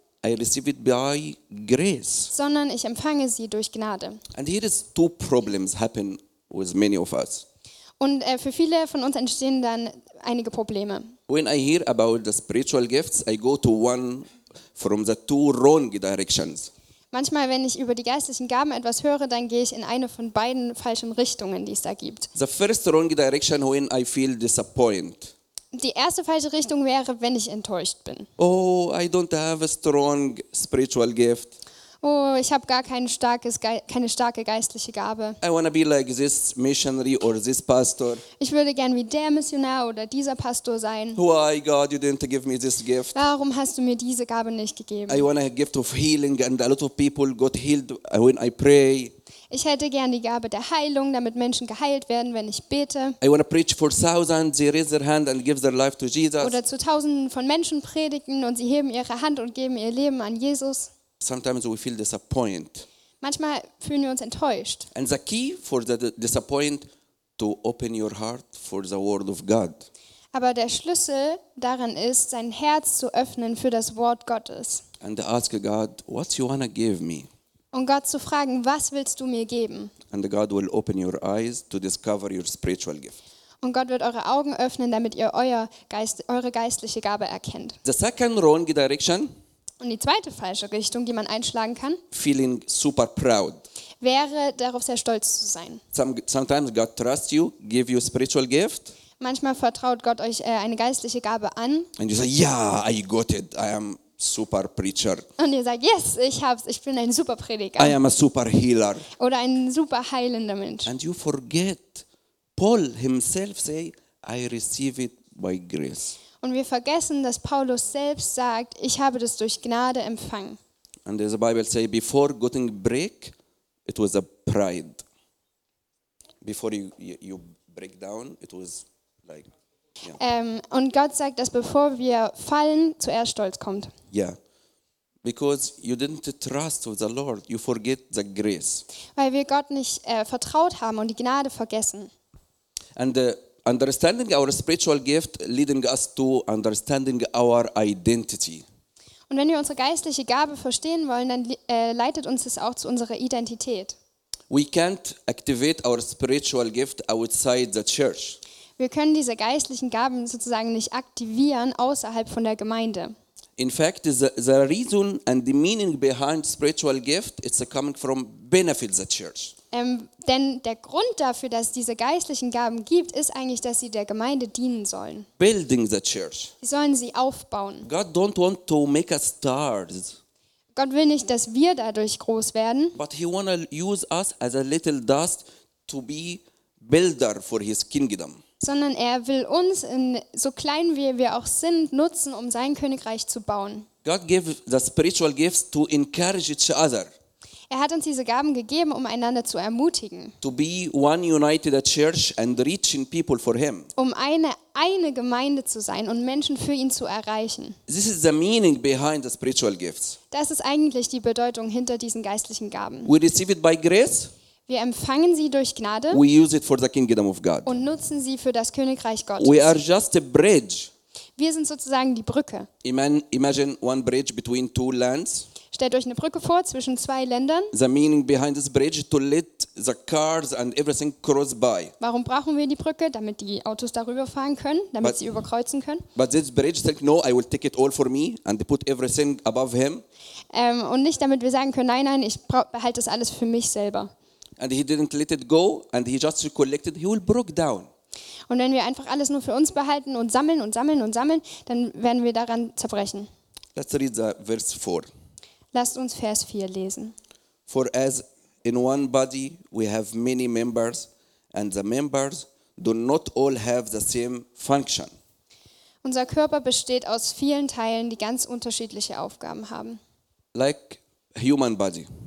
I receive it by grace. sondern ich empfange sie durch Gnade. And here is two problems happen with many of us. Und äh, für viele von uns entstehen dann einige Probleme. When I hear about the spiritual gifts, I go to one from the two wrong directions. Manchmal, wenn ich über die geistlichen Gaben etwas höre, dann gehe ich in eine von beiden falschen Richtungen, die es da gibt. The first wrong direction when I feel disappointed. Die erste falsche Richtung wäre, wenn ich enttäuscht bin. Oh, I don't have a strong spiritual gift. Oh, ich habe gar kein starkes, Gei- keine starke geistliche Gabe. I want to be like this missionary or this pastor. Ich würde gern wie der Missionar oder dieser Pastor sein. Why God you didn't give me this gift? Warum hast du mir diese Gabe nicht gegeben? I want a gift of healing and a lot of people got healed when I pray. Ich hätte gern die Gabe der Heilung, damit Menschen geheilt werden, wenn ich bete. I want to preach for thousands, they raise their hand and give their life to Jesus. Oder zu Tausenden von Menschen predigen und sie heben ihre Hand und geben ihr Leben an Jesus. sometimes we feel disappointed Manchmal fühlen wir uns enttäuscht. and the key for the the disappoint to open your heart for the word of god Aber der Schlüssel darin ist, sein Herz zu öffnen für das Wort Gottes. and ask god what you want to give me Und Gott zu fragen, was willst du mir geben? and god will open your eyes to discover your spiritual gift Und Gott wird eure Augen öffnen, damit ihr euer Geist, eure geistliche Gabe erkennt. the second wrong direction Und die zweite falsche Richtung, die man einschlagen kann, feeling super proud wäre darauf sehr stolz zu sein. Some, sometimes god trusts you give you spiritual gift Manchmal vertraut Gott euch äh, eine geistliche Gabe an and you say yeah i got it i am super preacher und ihr sagt, yes, ich hab's, ich bin ein super i Prediger am a super healer oder ein super heilender Mensch. and you forget paul himself say i receive it by grace. Und wir vergessen, dass Paulus selbst sagt, ich habe das durch Gnade empfangen. And as the Bible says, before getting break, it was a pride. Before you, you, you break down, it was like, yeah. Ähm, und Gott sagt, dass bevor wir fallen, zuerst Stolz kommt. yeah. Because you didn't trust with the Lord, you forget the grace. Weil wir Gott nicht äh, vertraut haben und die Gnade vergessen. And uh, understanding our spiritual gift leading us to understanding our identity. Und wenn wir unsere geistliche Gabe verstehen wollen, dann li- äh, leitet uns das auch zu unserer Identität. We can't activate our spiritual gift outside the church. Wir können diese geistlichen Gaben sozusagen nicht aktivieren außerhalb von der Gemeinde. In fact, the, the reason and the meaning behind spiritual gift it's coming from benefit the church. Ähm, denn der Grund dafür, dass es diese geistlichen Gaben gibt, ist eigentlich, dass sie der Gemeinde dienen sollen. building the church. Sie sollen sie aufbauen. God don't want to make us stars, Gott will nicht, dass wir dadurch groß werden, but He wanna use us as a little dust to be builder for His kingdom. sondern er will uns, in, so klein wie wir auch sind, nutzen, um sein Königreich zu bauen. God gave the spiritual gifts to encourage each other, Er hat uns diese Gaben gegeben, um einander zu ermutigen, to be one united church and reaching people for Him. um eine, eine Gemeinde zu sein und Menschen für ihn zu erreichen. This is the meaning behind the spiritual gifts. Das ist eigentlich die Bedeutung hinter diesen geistlichen Gaben. We receive it by grace. Wir empfangen sie durch Gnade We use it for the kingdom of God. und nutzen sie für das Königreich Gottes. We are just a bridge. Wir sind sozusagen die Brücke. Iman- Imagine one bridge between two lands. Stellt euch eine Brücke vor zwischen zwei Ländern. the meaning behind this bridge to let the cars and everything cross by. Warum brauchen wir die Brücke? Damit die Autos darüber fahren können, damit Was- sie überkreuzen können. But this bridge said, No, I will take it all for me and put everything above him. Ähm, und nicht damit wir sagen können, nein, nein, ich brau- behalte das alles für mich selber. And he didn't let it go and he just collected, he will broke down. Und wenn wir einfach alles nur für uns behalten und sammeln und sammeln und sammeln, dann werden wir daran zerbrechen. Let's read the verse 4. Lasst uns Vers 4 lesen. For as in one body we have many members, and the members do not all have the same function. Unser Körper besteht aus vielen Teilen, die ganz unterschiedliche Aufgaben haben. Like human body,